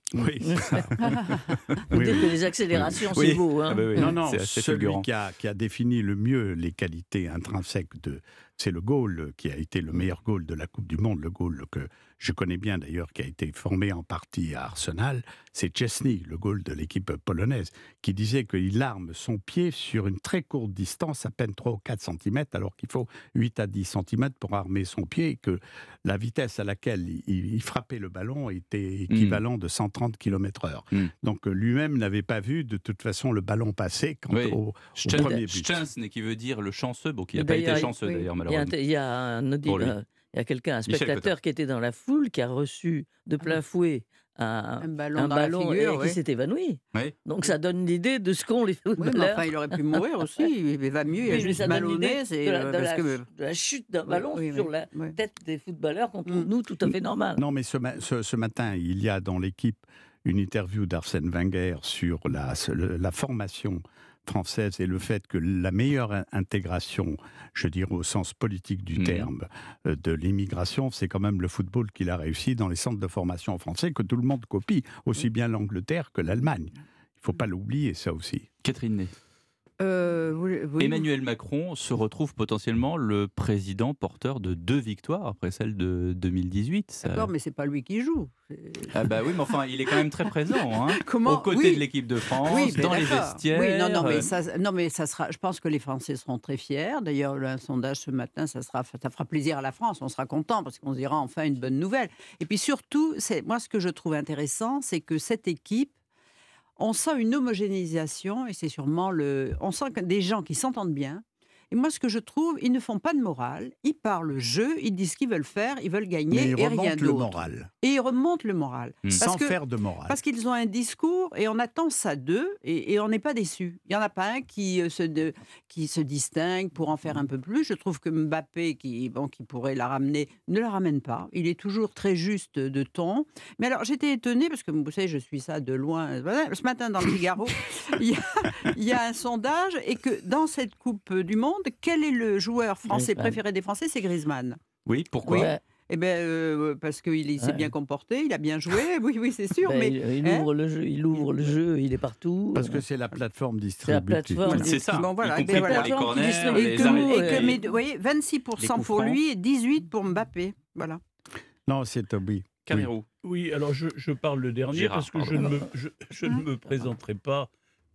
Oui, c'est ça. Vous dites que les accélérations, Oui. c'est beau. Hein Ah oui. Non, non, celui qui a, qui a défini le mieux les qualités intrinsèques de. C'est le goal qui a été le meilleur goal de la Coupe du Monde, le goal que je connais bien d'ailleurs, qui a été formé en partie à Arsenal. C'est Chesney, le goal de l'équipe polonaise, qui disait qu'il arme son pied sur une très courte distance, à peine 3 ou 4 cm, alors qu'il faut 8 à 10 cm pour armer son pied, et que la vitesse à laquelle il, il frappait le ballon était équivalent de 130 km/h. Mm. Donc euh, lui-même n'avait pas vu de toute façon le ballon passer quand Oui. au, au premier but. Qui veut dire le chanceux, bon, qui n'a pas D'ailleurs, été chanceux oui. d'ailleurs, Il y a, un- malheureusement. il y a un il y a quelqu'un, un spectateur qui était dans la foule, qui a reçu de plein fouet un, Un ballon un dans ballon la figure, et oui. qui s'est évanoui. Oui. Donc ça donne l'idée de ce qu'ont les Oui, mais footballeurs. enfin, il aurait pu mourir aussi. Il va mieux, il a juste ça mal donne au l'idée nez. c'est, de la, euh, de parce la- que- de la chute d'un Oui, ballon oui, sur oui, la tête des footballeurs qu'on trouve, Mm. nous, tout à fait normal. Non, mais ce, ma- ce- ce matin, il y a dans l'équipe une interview d'Arsène Wenger sur la formation française et le fait que la meilleure in- intégration, je dirais au sens politique du Mhm. terme, euh, de l'immigration, c'est quand même le football qu'il a réussi dans les centres de formation français que tout le monde copie, aussi bien l'Angleterre que l'Allemagne. Il ne faut pas l'oublier, ça aussi. Catherine Ney. Euh, oui, oui. Emmanuel Macron se retrouve potentiellement le président porteur de deux victoires après celle de 2018. Ça- D'accord, mais c'est pas lui qui joue. Ah bah oui, mais enfin, il est quand même très présent. Hein, Comment aux côtés Oui. de l'équipe de France, dans les vestiaires. Oui, non, non, euh, mais ça, non, mais ça sera. Je pense que les Français seront très fiers. D'ailleurs, un sondage ce matin, ça sera, ça fera plaisir à la France. On sera content parce qu'on se dira enfin une bonne nouvelle. Et puis surtout, c'est moi ce que je trouve intéressant, c'est que cette équipe, on sent une homogénéisation et c'est sûrement le. On sent que des gens qui s'entendent bien. Et moi, ce que je trouve, ils ne font pas de morale. Ils parlent le jeu, ils disent ce qu'ils veulent faire, ils veulent gagner Mais il et rien le moral, Et ils remontent le moral. Hmm. Sans que- faire de morale. parce qu'ils ont un discours et on attend ça d'eux et, et on n'est pas déçu. Il n'y en a pas un qui euh, se, de- qui se distingue pour en faire un peu plus. Je trouve que Mbappé, qui, bon, qui pourrait la ramener, ne la ramène pas. Il est toujours très juste de ton. Mais alors j'étais étonnée parce que vous savez, je suis ça de loin. Ce matin dans le Figaro, il y, a, il y a un sondage et que dans cette Coupe du Monde, quel est le joueur français Griezmann. préféré des Français? C'est Griezmann. Oui, pourquoi? Eh bien, euh, parce qu'il il s'est Ouais. bien comporté, il a bien joué. Oui, oui, c'est sûr. Ben, mais il, il hein ouvre le jeu, il ouvre le jeu, il est partout. Parce que c'est la plateforme la distributive. plateforme. C'est ça, Bon, voilà, et compris ben pour voilà. les corners, que, arrêts- et que les- mais, vous voyez, 26% coups pour lui et 18% pour Mbappé. Voilà. Non, c'est Toby. Camérou. Oui, alors je, je parle le dernier Gérard, parce que je pardon. ne me, je, je ne me présenterai pas